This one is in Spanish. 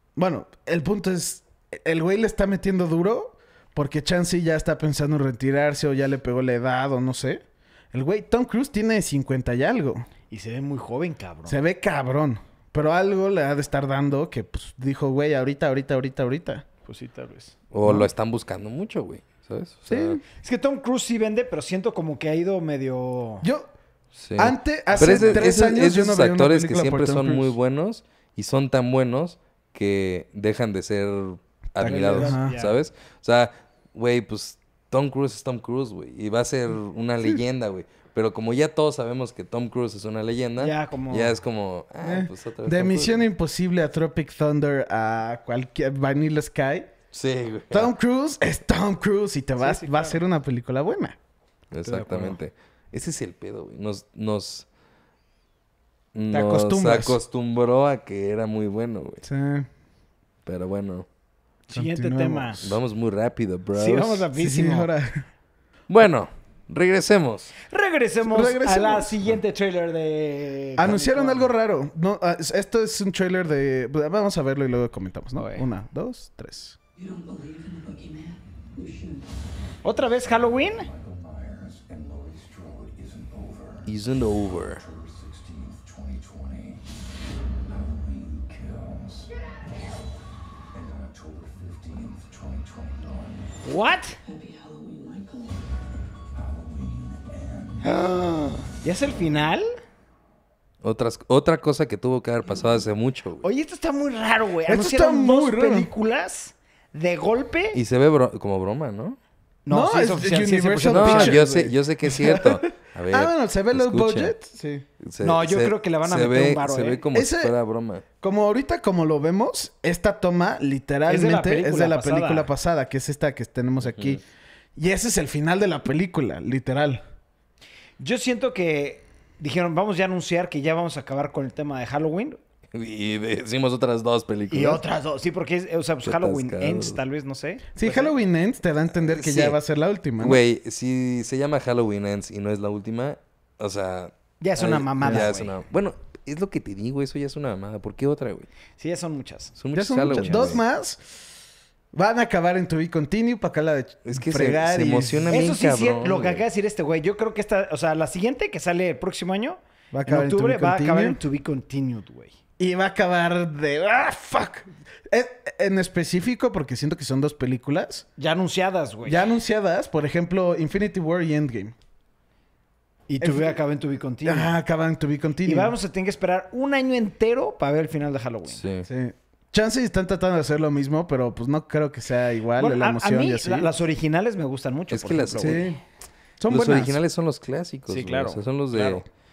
Bueno, el punto es... El güey le está metiendo duro porque Chansey ya está pensando en retirarse o ya le pegó la edad o no sé. El güey Tom Cruise tiene 50 y algo. Y se ve muy joven, cabrón. Se ve cabrón. Pero algo le ha de estar dando que pues, dijo, güey, ahorita, ahorita, ahorita, ahorita. Pues sí, tal vez. O lo están buscando mucho, güey. ¿Sabes? O sea, Sí. Es que Tom Cruise sí vende, pero siento como que ha ido medio... Yo, sí. Antes, hace ese- tres ese- años, yo no esos veía una actores que película por siempre Tom son muy Cruise. buenos y son tan buenos que dejan de ser admirados, Ajá. Ya. ¿sabes? O sea, güey, pues Tom Cruise es Tom Cruise, güey. Y va a ser una leyenda, güey. Pero como ya todos sabemos que Tom Cruise es una leyenda, Ya, como- ya es como... Ah, Eh, pues otra vez de Tom Cruise, Misión güey. Imposible a Tropic Thunder a cualquier Vanilla Sky. Sí, güey. Tom Cruise es Tom Cruise y te vas, sí, va a claro. ser una película buena. Exactamente. Ese es el pedo, güey. Nos, nos, nos acostumbras. acostumbró a que era muy bueno, güey. Sí. Pero bueno, Siguiente tema. Continuemos. vamos muy rápido, bro. Sí, vamos Sí, sí, rapidísimo. ahora. Bueno, regresemos. Regresemos, a la Regresemos. siguiente trailer de... Anunciaron algo raro. No, ah, es- esto es un trailer de. pues, Vamos a verlo y luego comentamos, ¿no? Ok. Una, dos, tres. You don't believe in the boogeyman? You should. ¿Otra vez Halloween? Michael Myers and Laurie Strode isn't over. Isn't over. October 16th, 2020. Halloween kills. And on October 15th, 2021. ¿What? Happy Halloween, Michael. ¿Ya es el final? Otras, otra cosa que tuvo que haber pasado hace mucho, güey. Oye, esto está muy raro, güey. Esto está Anunciaron dos muy raro. películas de golpe. Y se ve bro- como broma, ¿no? No, es es Universal No, 100%. Pictures, yo sé, güey. yo sé que es cierto. A ver, Ah, bueno, ¿se ve low escucha. budget? Sí. Se- No, yo se- creo que le van a se meter un ve- varo, Se ¿eh? ve como Ese- si fuera broma. Como ahorita, como lo vemos, esta toma literalmente es de película la película, pasada. pasada, que es esta que tenemos aquí. Y ese es el final de la película, literal. Yo siento que dijeron, vamos ya a anunciar que ya vamos a acabar con el tema de Halloween. Y decimos otras dos películas. Y otras dos. Sí, porque, es, o sea, pues Qué Halloween atascado. Ends, tal vez, no sé. Sí, Halloween Ends te da a entender que Sí. ya va a ser la última. ¿no? Güey, si se llama Halloween Ends y no es la última, o sea... Ya es una ay, mamada, ya es güey. una- Bueno, es lo que te digo, eso ya es una mamada. ¿Por qué otra, güey? Sí, ya son muchas. Son ya muchas son Halloween. muchas. Dos güey. más van a acabar en To Be Continue para acá la de Es que se- fregar se y- emociona. También Eso sí, es cabrón, lo que güey. acaba de decir este güey. Yo creo que esta, o sea, la siguiente que sale el próximo año, Va a en acabar en To Be octubre, va a acabar en Continued. To Be Continued, güey. Y va a acabar de... ¡Ah, fuck! En- En específico, porque siento que son dos películas Ya anunciadas, güey. ya anunciadas. Por ejemplo, Infinity War y Endgame. Y To Be acaba en To Be Continued. Ah, acaban en To Be Continued. Y vamos a tener que esperar un año entero para ver el final de Halloween. Sí. Sí. Chance están tratando de hacer lo mismo, pero pues no creo que sea igual Bueno, la a- a, emoción mí y así. la- las originales me gustan mucho. Es por que las- ejemplo, güey. Sí. Son los buenas. originales son los clásicos. Sí, güey. claro, O sea, son los de. claro.